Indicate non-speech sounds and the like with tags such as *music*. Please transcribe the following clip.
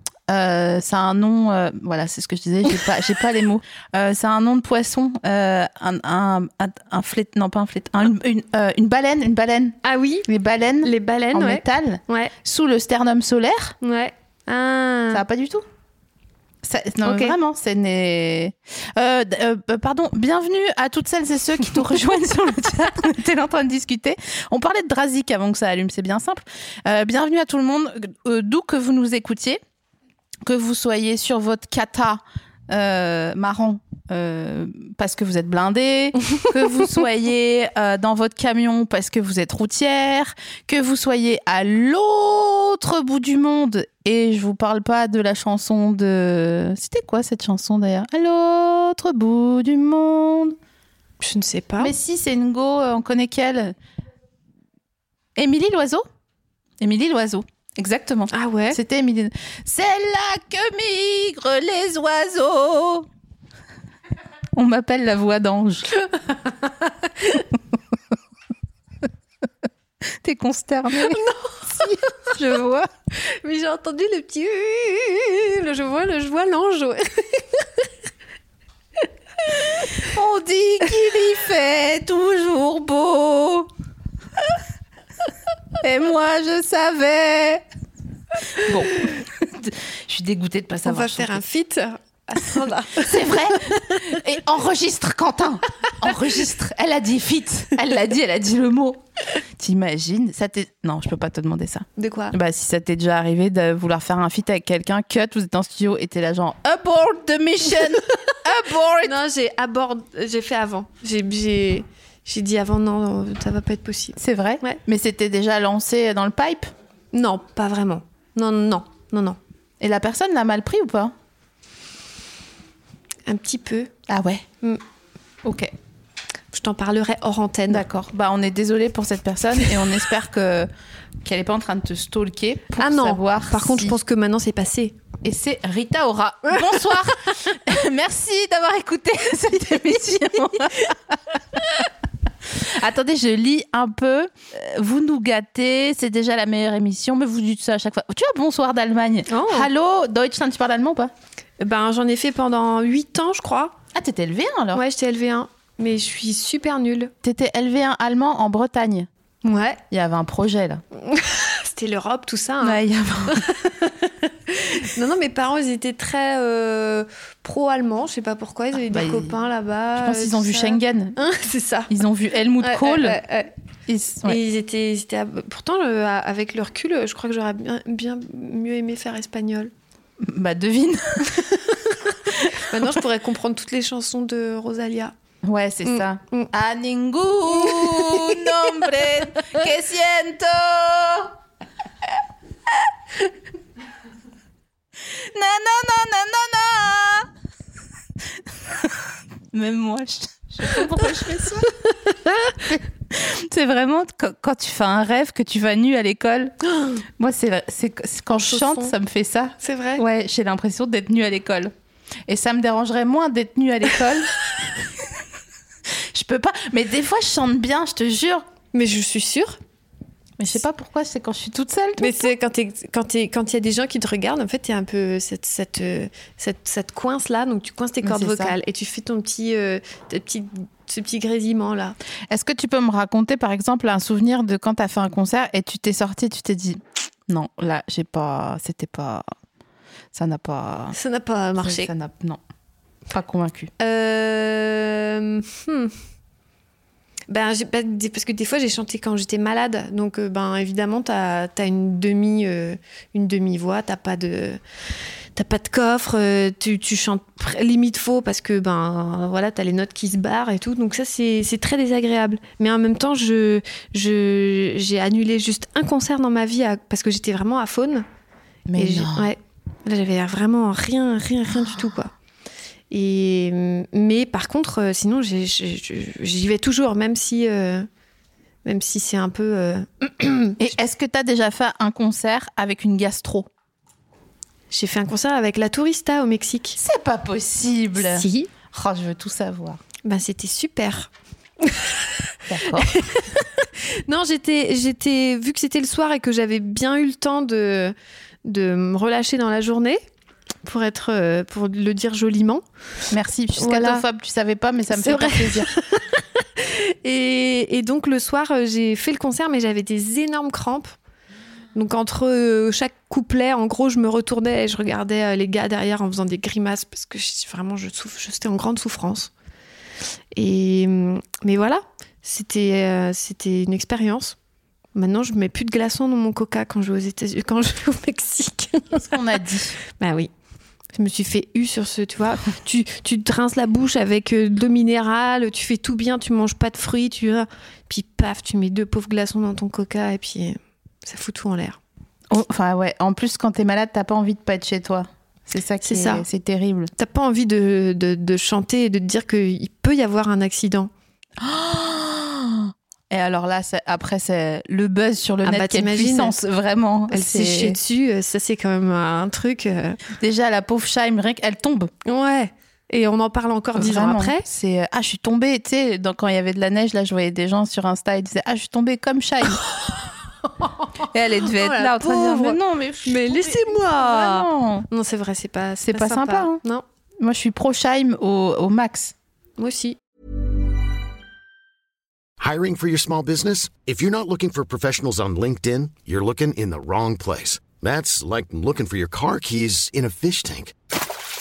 Euh, C'est un nom. euh, voilà, c'est ce que je disais. J'ai pas, j'ai pas les mots. Euh, c'est un nom de poisson. euh, un un un, un flet- non pas un flet, un- une euh, une baleine, une baleine. Ah oui, Les baleines les baleines, en ouais. métal Ouais, sous le sternum solaire. ouais. Ça Ah. va pas du tout. Ça- non, mais Ok. vraiment, c'est n'est. Euh, d- euh, euh, pardon, bienvenue à toutes celles et ceux qui nous *laughs* rejoignent sur le chat. On était là en train de discuter. On parlait de Drazik avant que ça allume, c'est bien simple. Euh, bienvenue à tout le monde, euh, d'où que vous nous écoutiez, que vous soyez sur votre kata euh, marrant euh, parce que vous êtes *laughs* blindé, que vous soyez euh, dans votre camion parce que vous êtes routière, que vous soyez à l'autre bout du monde. Et je vous parle pas de la chanson de. C'était quoi cette chanson d'ailleurs À l'autre bout du monde. Je ne sais pas. Mais si, c'est une go, euh, on connaît qu'elle. Émilie Loiseau Émilie Loiseau, exactement. Ah ouais. C'était Émilie. C'est là que migrent les oiseaux. On m'appelle la voix d'ange. *laughs* T'es consternée Non *laughs* Je vois. Mais j'ai entendu le petit. le- Je vois, le- je vois l'ange. ouais. On dit qu'il y fait toujours beau. Et moi, je savais. Bon. *laughs* Je suis dégoûtée de pas On savoir. va faire un feat. à ce moment-là. C'est vrai. Et enregistre, Quentin. Enregistre. Elle a dit fit. Elle l'a dit, elle a dit le mot. T'imagines ça t'est... Non, je peux pas te demander ça. *laughs* De quoi Bah, si ça t'est déjà arrivé de vouloir faire un fit avec quelqu'un, cut, vous êtes en studio et t'es là genre abort the *laughs* mission. abort. Non, j'ai abord... j'ai fait avant. J'ai- J'ai j'ai dit avant, non, non, ça va pas être possible. C'est vrai. Ouais. Mais c'était déjà lancé dans le pipe. Non, pas vraiment. Non, non, non, non, non. Et la personne l'a mal pris ou pas Un petit peu. Ah ouais. Mm. Ok. Je t'en parlerai hors antenne. D'accord. Bah, on est désolé pour cette personne et on espère que qu'elle est pas en train de te stalker pour ah non, savoir. par contre, si- je pense que maintenant c'est passé. Et c'est Rita Ora. *laughs* Bonsoir. Merci d'avoir écouté *laughs* cette émission. *laughs* Attendez, je lis un peu. Euh, Vous nous gâtez, c'est déjà la meilleure émission, mais vous dites ça à chaque fois. Tu as bonsoir d'Allemagne. Oh. Hallo, Deutschland, tu parles allemand ou pas Ben, j'en ai fait pendant 8 ans, je crois. Ah, t'étais élevé alors Ouais, j'étais LV1, mais je suis super nulle. T'étais élevé un allemand en Bretagne. Ouais. Il y avait un projet là. C'était l'Europe, tout ça. hein. Ouais, il y avait- Non, non, mes parents, ils étaient très euh, pro-allemands. Je sais pas pourquoi. Ils avaient bah, des ils- copains là-bas. Je pense euh, qu'ils ont tout vu ça. Schengen. Hein, *laughs* c'est ça. Ils ont vu Helmut Ouais, Kohl. ouais, ouais, ouais. Ils- ouais. Et ils étaient, ils étaient à- Pourtant, euh, à- avec le recul, euh, je crois que j'aurais bien, bien mieux aimé faire espagnol. Bah devine. Maintenant, je pourrais comprendre toutes les chansons de Rosalia. Ouais, c'est Mm, ça. mm. A ningún hombre que siento. Na na na na na na. Même moi, je, je sais pas pourquoi je fais ça. C'est vraiment quand, quand tu fais un rêve que tu vas nu à l'école. Moi, c'est c'est- c'est quand je chante, Chausson. ça me fait ça. C'est vrai Ouais, j'ai l'impression d'être nue à l'école. Et ça me dérangerait moins d'être nue à *laughs* l'école. je peux pas. Mais des fois, je chante bien, je te jure. Mais je suis sûre. Mais je sais pas pourquoi, c'est quand je suis toute seule. tout. Mais c'est quand t'es- quand t'es- quand il y a des gens qui te regardent, en fait, t'es un peu cette, cette, euh, cette, cette coince-là. Donc, tu coinces tes Mais cordes c'est ça. vocales et tu fais ton petit, euh, ta petite- ce petit grésillement-là. Est-ce que tu peux me raconter, par exemple, un souvenir de quand t'as fait un concert et tu t'es sortie, tu t'es dit non, là, j'ai pas. C'était pas. Ça n'a pas. Ça n'a pas marché. Ça n'a. Non. Pas convaincu. Euh, hmm. Ben, j'ai pas- des- parce que des fois j'ai chanté quand j'étais malade, donc euh, ben évidemment t'as as une demi euh, une demi voix, t'as pas de t'as pas de coffre, euh, tu, tu chantes pr- limite faux parce que ben voilà, t'as les notes qui se barrent et tout. Donc ça c'est c'est très désagréable. Mais en même temps, je je- j'ai annulé juste un concert dans ma vie à- parce que j'étais vraiment à faune. Mais Et j'ai- non. ouais. Là, j'avais vraiment rien, rien, rien du tout, quoi. Et, euh, mais par contre, euh, sinon, j'ai- j'ai- j'ai- j'y vais toujours, même si, euh, même si c'est un peu. euh, Et est-ce que t'as déjà fait un concert avec une gastro J'ai fait un concert avec La Tourista au Mexique. C'est pas possible. Si. Oh, je veux tout savoir. Ben, c'était super. D'accord. Non, j'étais, j'étais, vu que c'était le soir et que j'avais bien eu le temps de, de me relâcher dans la journée, pour être, euh, pour le dire joliment. Merci. Je suis Voilà. scatophobe, tu savais pas, mais ça me C'est fait très plaisir. *laughs* Et, et donc le soir, euh, j'ai fait le concert, mais j'avais des énormes crampes. Donc entre euh, chaque couplet, en gros, je me retournais et je regardais euh, les gars derrière en faisant des grimaces parce que je- vraiment, je souffre, j'étais en grande souffrance. Et euh, mais voilà, c'était euh, c'était une expérience. Maintenant, je mets plus de glaçons dans mon coca quand je vais aux États-Unis, quand je vais au Mexique. ce qu'on a dit. Bah oui. Je me suis fait eu sur ce, tu vois. *laughs* Tu, tu te rinces la bouche avec euh, de l'eau minérale, tu fais tout bien, tu manges pas de fruits, tu vois. Puis paf, tu mets deux pauvres glaçons dans ton coca et puis euh, ça fout tout en l'air. Oh, Enfin, ouais. En plus, quand t'es malade, t'as pas envie de pas être chez toi. C'est ça qui C'est est, ça. C'est terrible. T'as pas envie de, de, de chanter et de te dire qu'il peut y avoir un accident. Et alors là, c'est- après, c'est le buzz sur le Ah net. bah, quelle t'imagines. puissance, vraiment. Elle s'est Ah, C'est- chiée dessus, euh, ça c'est quand même euh, un truc. euh, Déjà, la pauvre Chaim, rien qu'elle tombe. Ouais. Et on en parle encore dix ans Vraiment. après. C'est euh, ah, je suis tombée. Tu sais, dans- quand il y avait de la neige, là, je voyais des gens sur Insta, ils disaient ah, je suis tombée comme *laughs* Chaim. Et elle elle devait Oh, être la là en train de dire pauvre. mais non, mais je suis Mais tombée. laissez-moi Vraiment. Non, c'est vrai, c'est pas C'est pas sympa, hein. Non, Moi, je suis pro Chaim au, au max. moi aussi. Hiring for your small business? If you're not looking for professionals on LinkedIn, you're looking in the wrong place. That's like looking for your car keys in a fish tank.